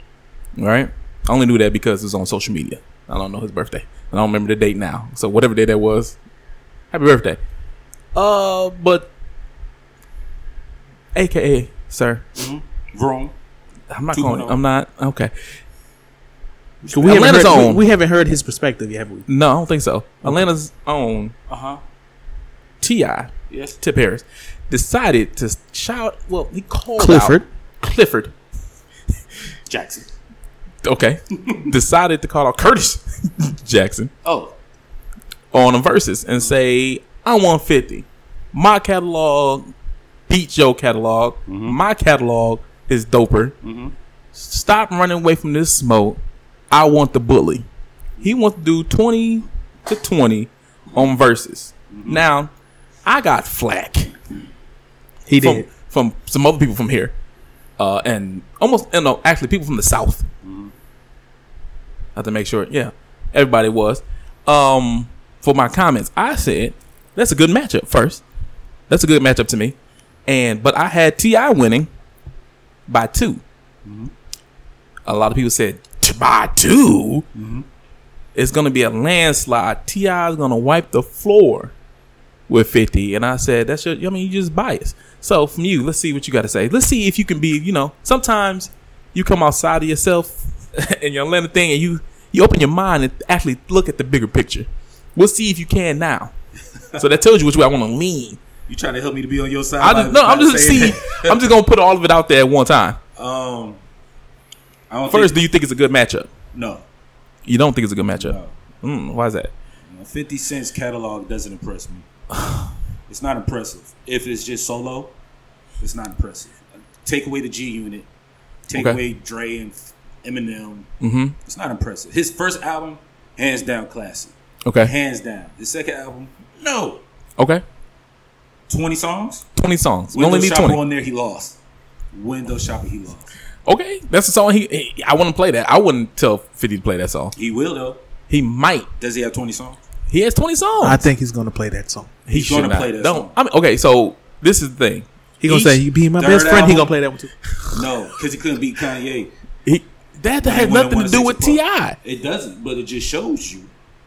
All right, I only knew that because it was on social media. I don't know his birthday. I don't remember the date now. So whatever day that was, happy birthday. Uh, but AKA sir, Wrong. I'm not Two calling. point oh. I'm not okay. we haven't, Atlanta's heard, we, own. we haven't heard his perspective yet, have we? No, I don't think so. Atlanta's own Uh huh. Ti Yes. Tip Harris decided to shout. Well, he called Clifford. out Clifford. Jackson. Okay, decided to call out Curtis Jackson Oh, on a versus and say, "I want fifty. My catalog beats your catalog. My catalog is doper. Stop running away from this smoke. I want the bully." He wants to do twenty to twenty on versus. Now, I got flack. He from did. from some other people from here, uh, and almost and no, actually people from the south. I have to make sure. Yeah, everybody was. Um, for my comments, I said that's a good matchup. First, that's a good matchup to me, and but I had Ti winning by 2 A lot of people said "T- by 2 Mm-hmm. It's gonna be a landslide. Ti is gonna wipe the floor with 50 and i said that's your i mean you just biased so from you let's see what you got to say let's see if you can be you know sometimes you come outside of yourself and your atlanta thing and you you open your mind and actually look at the bigger picture we'll see if you can now so that tells you which way i want to lean you trying to help me to be on your side? i by- just no by i'm just see saying i'm just gonna put all of it out there at one time that? Um. I don't think, first do you think it's a good matchup no. you don't think it's a good matchup No. mm, why is that Fifty Cent's catalog doesn't impress me. It's not impressive. If it's just solo, it's not impressive. Take away the G Unit, take Okay. Mm-hmm. away Dre and Eminem. It's not impressive. His first album, hands down, classic. okay Hands down. His second album, no. okay Twenty songs. 20 songs we Window only need shopper 20 on there, he lost. Window shopper, he lost. okay that's the song he, he i wouldn't play that i wouldn't tell 50 to play that song He will though. He might. Does he have twenty songs? He has 20 songs. I think he's gonna play that song. he's gonna play that Don't. song. I mean, okay, so this is the thing. He gonna Each- say you be my third best friend. He album. gonna play that one too. No, because he couldn't beat Kanye. he, that He has wouldn't nothing to wanna do say with support. Ti. It doesn't, but it just shows you.